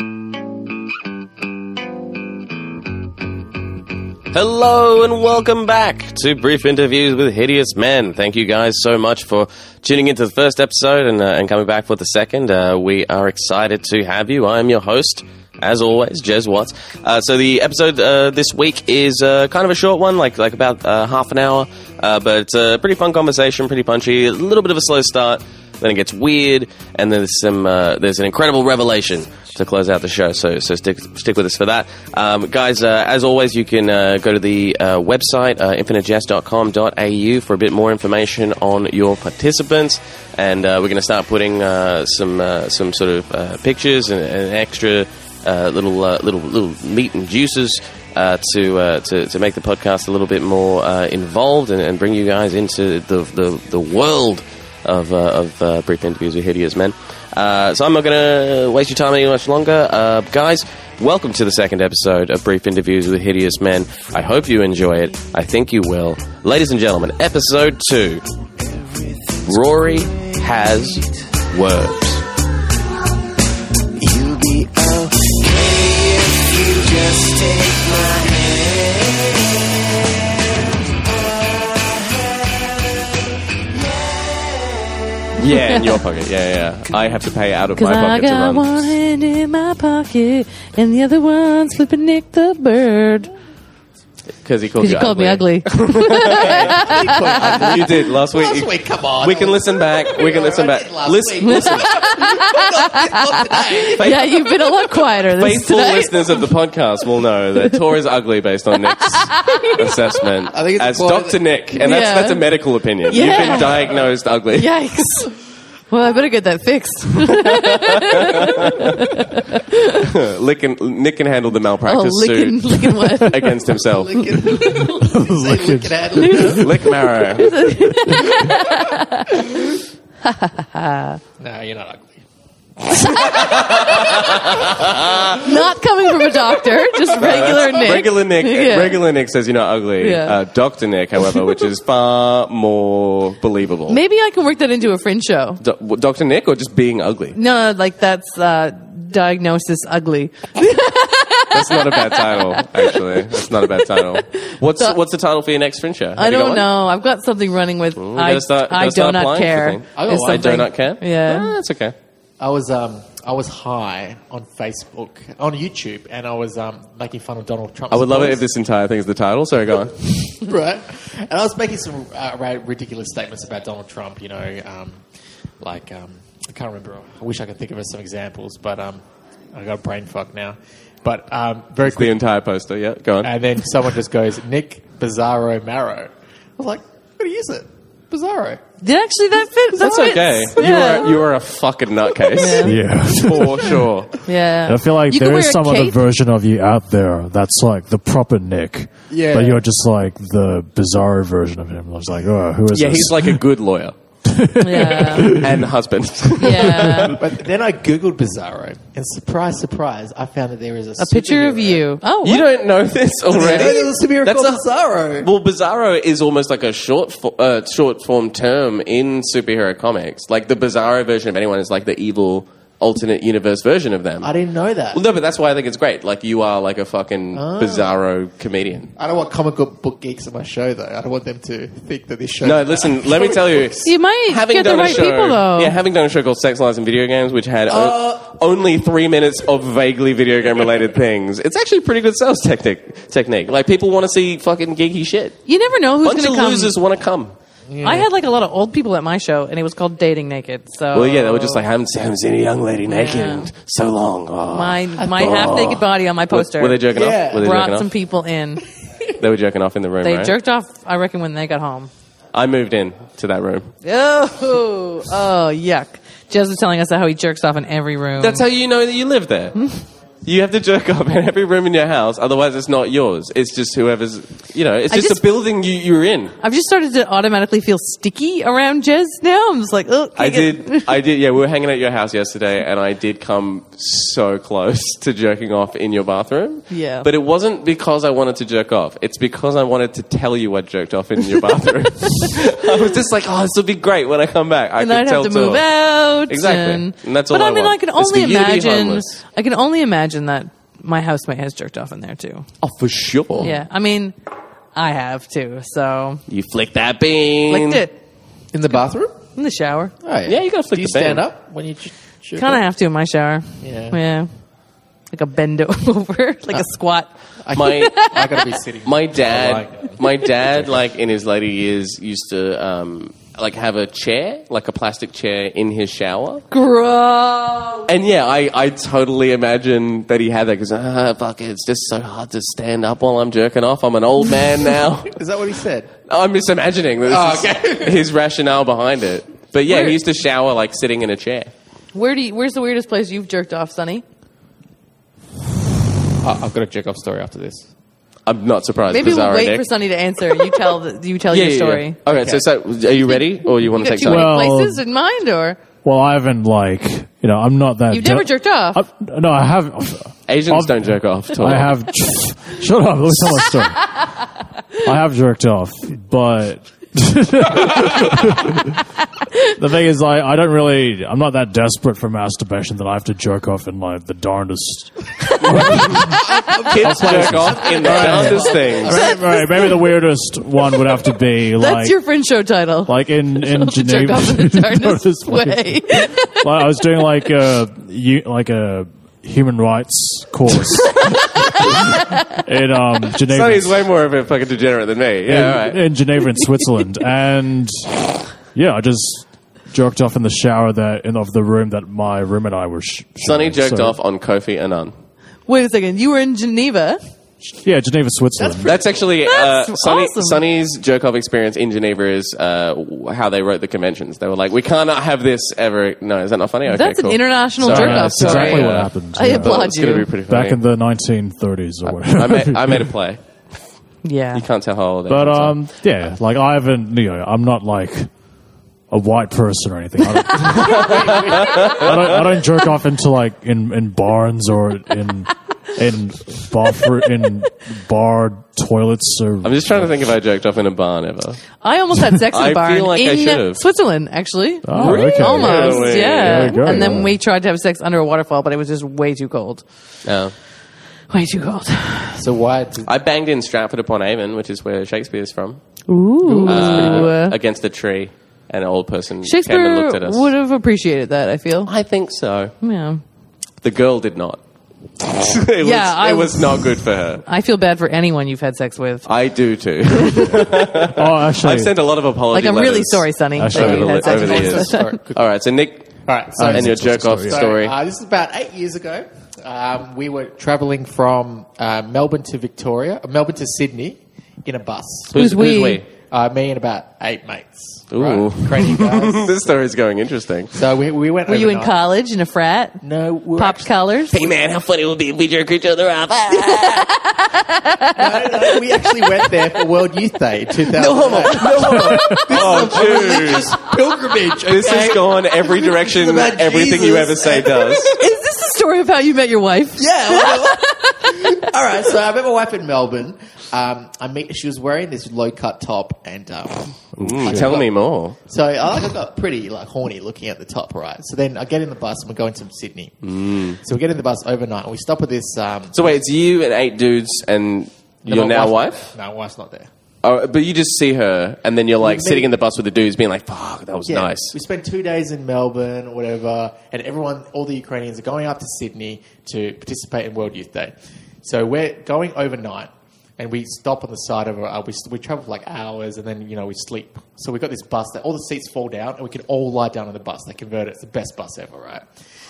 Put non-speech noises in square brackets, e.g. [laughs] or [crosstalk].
Hello and welcome back to Brief Interviews with Hideous Men. Thank you guys so much for tuning into the first episode and, uh, and coming back for the second. Uh, we are excited to have you. I am your host, as always, Jez Watts. Uh, so the episode uh, this week is uh, kind of a short one, like like about uh, half an hour, uh, but it's a pretty fun conversation, pretty punchy, a little bit of a slow start. Then it gets weird, and then there's some uh, there's an incredible revelation to close out the show. So so stick stick with us for that, um, guys. Uh, as always, you can uh, go to the uh, website uh, infinitejazz.com.au for a bit more information on your participants, and uh, we're going to start putting uh, some uh, some sort of uh, pictures and, and extra uh, little uh, little little meat and juices uh, to, uh, to to make the podcast a little bit more uh, involved and, and bring you guys into the the, the world of uh, of uh, brief interviews with hideous men. Uh, so I'm not going to waste your time any much longer, uh, guys. Welcome to the second episode of Brief Interviews with Hideous Men. I hope you enjoy it. I think you will, ladies and gentlemen. Episode two. Rory has words. You'll be okay if you just take my hand. Yeah, in your pocket. Yeah, yeah. I have to pay out of my because I pocket to got run. one hand in my pocket and the other one's flipping Nick the bird. Because he called Because you called [laughs] me ugly. you did last week. Last You- week, come on. We can listen back. We can listen I did back. last Listen, week. listen. yeah, you've been a lot quieter this Faithful today. listeners of the podcast will know that Tor is ugly based on [laughs] Nick's assessment I think it's as important Doctor Nick, and that's Yeah. that's a medical opinion. You've Yeah. been diagnosed ugly. [laughs] Yikes. Well, I better get that fixed. [laughs] Lick and, Nick can handle the Oh, malpractice licking, suit [laughs] licking what? against [laughs] himself. Look at- say, look at [laughs] Adelaide. Lick [laughs] marrow. No, you're not ugly. Not coming from a doctor, [laughs] just regular Nick. Regular Nick, [laughs] Yeah. regular Nick says you're not ugly. Yeah. Uh, Doctor Nick, however, which is far more believable. Maybe I can work that into a fringe show. Doctor Nick, or just being ugly. No, no, like that's uh, diagnosis ugly. That's not a bad title, actually. That's not a bad title. What's So- what's the title for your next fringe show? Have I you got don't one? know. I've got something running with Ooh, I, gotta start- I gotta do start not applying for care. things. Oh, is I do I do something. not care. Yeah. Ah, that's okay. I was um I was high on Facebook on YouTube and I was um making fun of Donald Trump. I would love it if this entire thing is the title. Sorry, go [laughs] on. [laughs] right? And I was making some uh, ra- ridiculous statements about Donald Trump. You know, um, like um, I can't remember. I wish I could think of some examples, but um, I got a brain fuck now. But um, very the quick, entire poster. Yeah, go on. and then someone just goes Nick Bizarro Marrow. I was like, what is it? Bizarro. Did actually that fit? that that's fits. okay. Yeah. You are you are a fucking nutcase [laughs] [laughs] Yeah. for sure. yeah. I feel like You can there wear is a some other cape. version of you out there that's like the proper Nick. Yeah. But you're just like the bizarro version of him. I was like, oh, who is Yeah, this? he's like a good lawyer [laughs] Yeah. and husband. [laughs] yeah. But then I googled Bizarro, and surprise, surprise, I found that there is a, A picture of superhero. you. Oh, you what? don't know this already. There is a superhero That's called a- Bizarro. Well, Bizarro is almost like a short fo- uh, short form term in superhero comics. Like the Bizarro version of anyone is like the evil alternate universe version of them. I didn't know that. well, no, but that's why I think it's great. Like you are like a fucking Bizarro comedian. I don't want comic book geeks on my show, though. I don't want them to think that this show. No, listen. Let me tell you. You might get the right a show, people though. yeah, having done a show called Sex Lies and Video Games, which had o- only three minutes of vaguely video game related things, it's actually a pretty good sales technique. Technique, like people want to see fucking geeky shit. you never know who's Bunch going of to come. losers want to come. I had like a lot of old people at my show, and it was called Dating Naked. So Well, yeah, they were just like, haven't, seen- haven't seen a young lady naked Yeah. in so long. Oh. my my half naked body on my poster. Were they jerking Yeah. off? Were they jerking brought off? some people in. they were jerking off in the room, They right? jerked off. I reckon when they got home. I moved in to that room. Oh, oh, yuck! Jez was telling us how he jerks off in every room. That's how you know that you live there. Hmm? you have to jerk off in every room in your house, otherwise it's not yours. It's just whoever's, you know, it's I just, just- a building you, you're in. I've just started to automatically feel sticky around Jez now. I'm just like, oh, I can't get- did, I did, yeah, we were hanging at your house yesterday and I did come so close to jerking off in your bathroom. Yeah. But it wasn't because I wanted to jerk off. It's because I wanted to tell you I jerked off in your [laughs] bathroom. [laughs] I was just like, oh, this will be great when I come back. I [laughs] and could I'd tell have to too. move out. Exactly. and- And that's but all I I mean, want. I can It's only for you to be imagine. homeless. I can only imagine that my housemate has jerked off in there too. Oh, for sure. Yeah, I mean, I have too. So You flick that bean. licked it In the bathroom? in the shower. Oh, yeah. Yeah, you gotta flick Do you the band. stand up when you ch- jerk Kind of off? have to in my shower. Yeah. yeah, like a bend [laughs] over, Uh. like a squat. I, [laughs] My- I gotta be sitting. I My like dad, [laughs] my dad, like in his later years, used to um, like have a chair, like a plastic chair, in his shower. Gross. And yeah, I, I totally imagine that he had that because ah, fuck, it, it's just so hard to stand up while I'm jerking off. I'm an old man [laughs] now. Is that what he said? I'm just imagining that this Oh, is [laughs] his rationale behind it. But yeah, Weird. he used to shower like sitting in a chair. Where do you, where's the weirdest place you've jerked off, Sonny? I- I've got a jerk off story after this. I'm not surprised. Maybe we'll Bizarro wait Dick. for Sonny to answer. You tell the, you tell [laughs] yeah, your yeah, story. yeah. Okay, so, so are you ready, or you want to You got take two something? Well- places in mind, or Well, I haven't like you know I'm not that. you've never jerked off? I, no, I have. Asians Ob- don't jerk off. At all. [laughs] I have. shut up. Let me tell my story. I have jerked off, but. [laughs] the thing is, I, I don't really. I'm not that desperate for masturbation that I have to jerk off in like the [laughs] darndest. kids jerk off in the darndest things. Right, right, maybe the weirdest one would have to be That's like your friend show title. like [laughs] in in To jerk Geneva. off [laughs] in the Darndest darndest way. Like, I was doing like a u- like a human rights [laughs] course in um, Geneva. So he's way more of a fucking degenerate than me. in, Yeah, all right. in Geneva in [laughs] Switzerland, and yeah, I just jerked off in the shower there in of the room that my room and I were. Sh- Sonny sharing, jerked so- off on Kofi Annan. Wait a second. You were in Geneva. Yeah, Geneva, Switzerland. That's actually uh, That's Sonny, awesome. Sonny's jerk off experience in Geneva is uh, w- how they wrote the conventions. They were like, we cannot have this ever. No, is that not funny? Okay, That's an cool. international Sorry. jerk Yeah, off that's story. exactly what Yeah. happened. I yeah. applaud It's going to you. be pretty funny. Back in the 1930s or whatever. I made, I [laughs] made a play. Yeah. You can't tell how old I am, [laughs] But so. um, yeah, like I haven't, you know, I'm not like a white person or anything. I [laughs] don't, I don't, I don't jerk off into like in, in barns or in in bathroom in bar toilets or. I'm just trying to think if I jerked off in a barn ever. I almost had [laughs] sex in I a barn feel like I in should've. Switzerland, actually. Oh, Really? okay. Almost, Really? yeah. There you go, and then yeah. we tried to have sex under a waterfall, but it was just way too cold. No. Way too cold. So why? Did, I banged in Stratford upon Avon, which is where Shakespeare's from, Ooh. uh, against a tree. And an old person came and Shakespeare looked at us. would have appreciated that, I feel. I think so. Yeah. The girl did not. [laughs] it Yeah, was, I it was- was not good for her. I feel bad for anyone you've had sex with. I do too. oh, actually, I've sent a lot of apology Like, I'm really letters. sorry, Sonny. I that showed you it had over sex the with years. us. Sorry, good- All right, so Nick all right. So and your jerk off story. story. Uh, this is about eight years ago. Um, we were traveling from uh, Melbourne to Victoria, uh, Melbourne to Sydney, in a bus. Who's we? Uh, me and about eight mates. Ooh. Crazy guys. [laughs] this story's [laughs] going interesting. so we, we went. Were you in overnight. college in a frat? No, we were Popped collars? Hey man, how funny it would be if we jerk each other off. actually- no, no, we actually went there for World Youth [laughs] Day in 2000. No [laughs] oh, dude. Pilgrimage. This has [laughs] gone every This direction is about everything you Jesus. ever say [laughs] does. Is this the story of how you met your wife? Yeah. well- [laughs] All right. So I met my wife in Melbourne. Um, I meet. She was wearing this low cut top, and um, Mm, Tell me more. so I, like, I got pretty like horny looking at the top, right? So then I get in the bus and we're going to Sydney. Mm. So we get in the bus overnight and we stop at this. Um, So wait, it's you and eight dudes and your my now wife? No, my wife's not there. Oh, but you just see her and then you're like meet- sitting in the bus with the dudes being like, fuck, that was Yeah. nice. We spent two days in Melbourne or whatever, and everyone, all the Ukrainians are going up to Sydney to participate in World Youth Day. So we're going overnight. and we stop on the side of a, uh, we, we travel for like hours and then you know we sleep so we got this bus that all the seats fall down and we can all lie down on the bus they convert it it's the best bus ever right